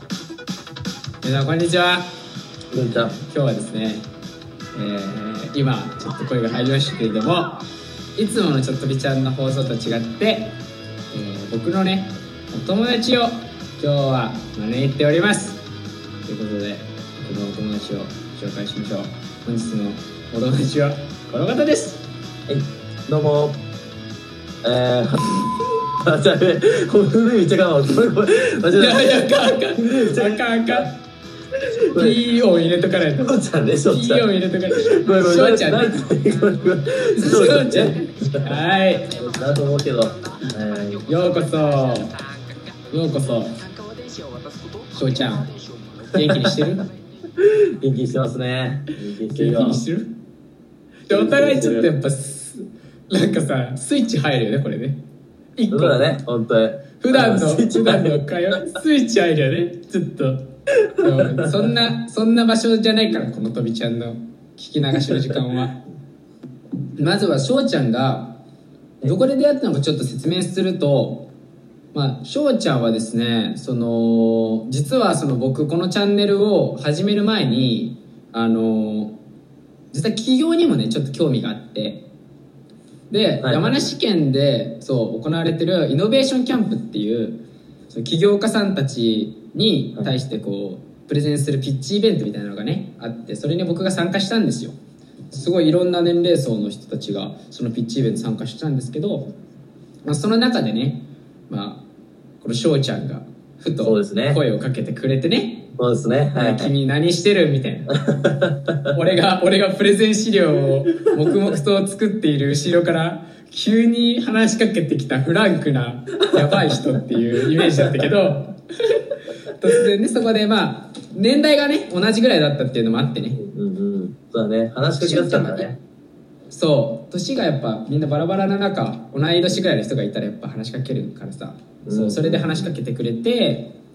皆さんこんにちはこんにちは。今日はですね、えー今ちょっと声が入りましたけれどもいつものちょっとびちゃんの放送と違って、えー僕のねお友達を今日は招いておりますということで僕のお友達を紹介しましょう本日のお友達はこの方ですどうも。えー、 あ、じゃあね、この古いめっちゃかも。ごめんごめん間違いえたやいやあかんあかんあかんあかんごめんピー音入れとかないとしょうちゃんね、しピょうちゃん。ー音入れとかないとしごょめんごめん。うちゃんなんねてごめんごめんししょうょうちちゃゃんんね。はいだと思うけど。はいようこそようこそ翔ちゃん元気にしてる元気にしてますね。元気にしてるよ。元気にしてるでお互いちょっとやっぱすなんかさスイッチ入るよねこれね一個そうだね、本当に。普段のスイッチ普段の会話スイッチ入るよねちょっとでもそんなそんな場所じゃないからこのとびちゃんの聞き流しの時間はまずは翔ちゃんがどこで出会ったのかちょっと説明するとまあ翔ちゃんはですねその実はその僕このチャンネルを始める前にあの実は起業にもねちょっと興味があってで、はい山梨県でそう行われてるイノベーションキャンプっていうその起業家さんたちに対してこうプレゼンするピッチイベントみたいなのがねあってそれに僕が参加したんですよすごいいろんな年齢層の人たちがそのピッチイベント参加したんですけど、まあ、その中でね、まあ、この翔ちゃんがふとそうですね声をかけてくれてねそうですね。はい。君何してるみたいな 俺が俺がプレゼン資料を黙々と作っている後ろから急に話しかけてきたフランクなやばい人っていうイメージだったけ ど突然ねそこでまあ年代がね同じぐらいだったっていうのもあってねうんうん。そうだね。話しかけだったんだね。 そう年がやっぱみんなバラバラな中同い年ぐらいの人がいたらやっぱ話しかけるからさ、そううんそれで話しかけてくれて、